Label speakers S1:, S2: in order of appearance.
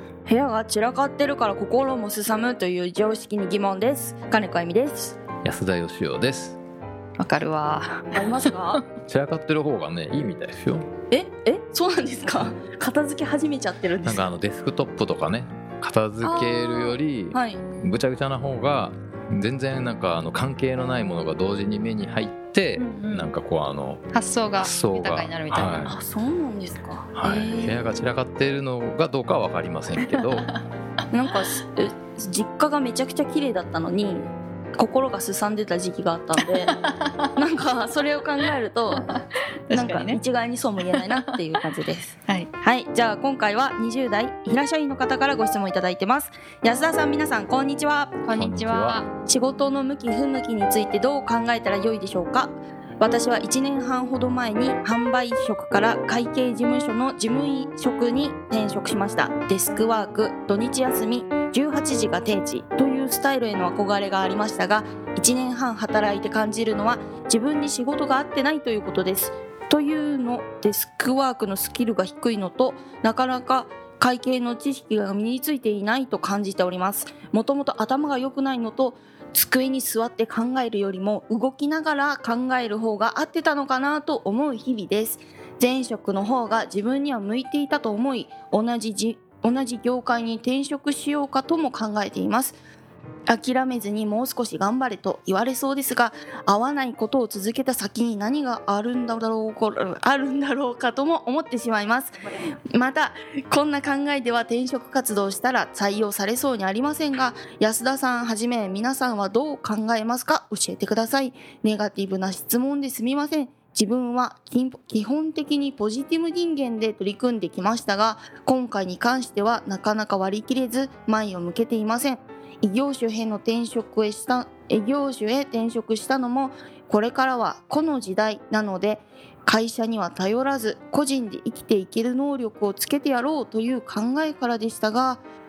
S1: 部屋が散らかってるから心もすさむという常識に疑問です金子恵美です
S2: 安田義雄です
S3: わかるわ
S1: ありますか
S2: 散らかってる方がねいいみたいですよ
S1: ええそうなんですか片付け始めちゃってるんで
S2: なん
S1: す
S2: かあのデスクトップとかね片付けるより
S1: はい
S2: ぐちゃぐちゃな方が全然なんかあの関係のないものが同時に目に入って、
S1: うんうん
S2: なんかこうあの
S3: 発想が
S2: 発想が
S3: 豊かになるみたいな、
S2: はい
S1: あそうなんですか、
S2: はい部屋
S1: え
S2: が散らかっているのがどうかは分かりません けど
S1: ーなんかすえ実家がめちゃくちゃ綺麗だったのに心がすさんでた時期があったん でなんかそれを考えると、なんか一概にそうも言えないなっていう感じです
S3: はい
S1: はいじゃあ今回は20代平社員の方からご質問いただいてます安田さん皆さんこんにちは
S3: こんにちは
S1: 仕事の向き不向きについてどう考えたら良いでしょうか私は1年半ほど前に販売職から会計事務所の事務職に転職しましたデスクワーク土日休み18時が定時というスタイルへの憧れがありましたが1年半働いて感じるのは自分に仕事が合ってないということですというのデスクワークのスキルが低いのとなかなか会計の知識が身についていないと感じておりますもともと頭が良くないのと机に座って考えるよりも動きながら考える方が合ってたのかなと思う日々です前職の方が自分には向いていたと思い同じじ同じ業界に転職しようかとも考えています諦めずにもう少し頑張れと言われそうですが合わないことを続けた先に何があるんだろうこあるんだろうかとも思ってしまいますまたこんな考えでは転職活動したら採用されそうにありませんが安田さんはじめ皆さんはどう考えますか教えてくださいネガティブな質問ですみません自分は基基本的にポジティブ人間で取り組んできましたが今回に関してはなかなか割り切れず前を向けていません異業種への転職へした異業種へ転職したのもこれからはこの時代なので会社には頼らず個人で生きていける能力をつけてやろうという考えからでしたが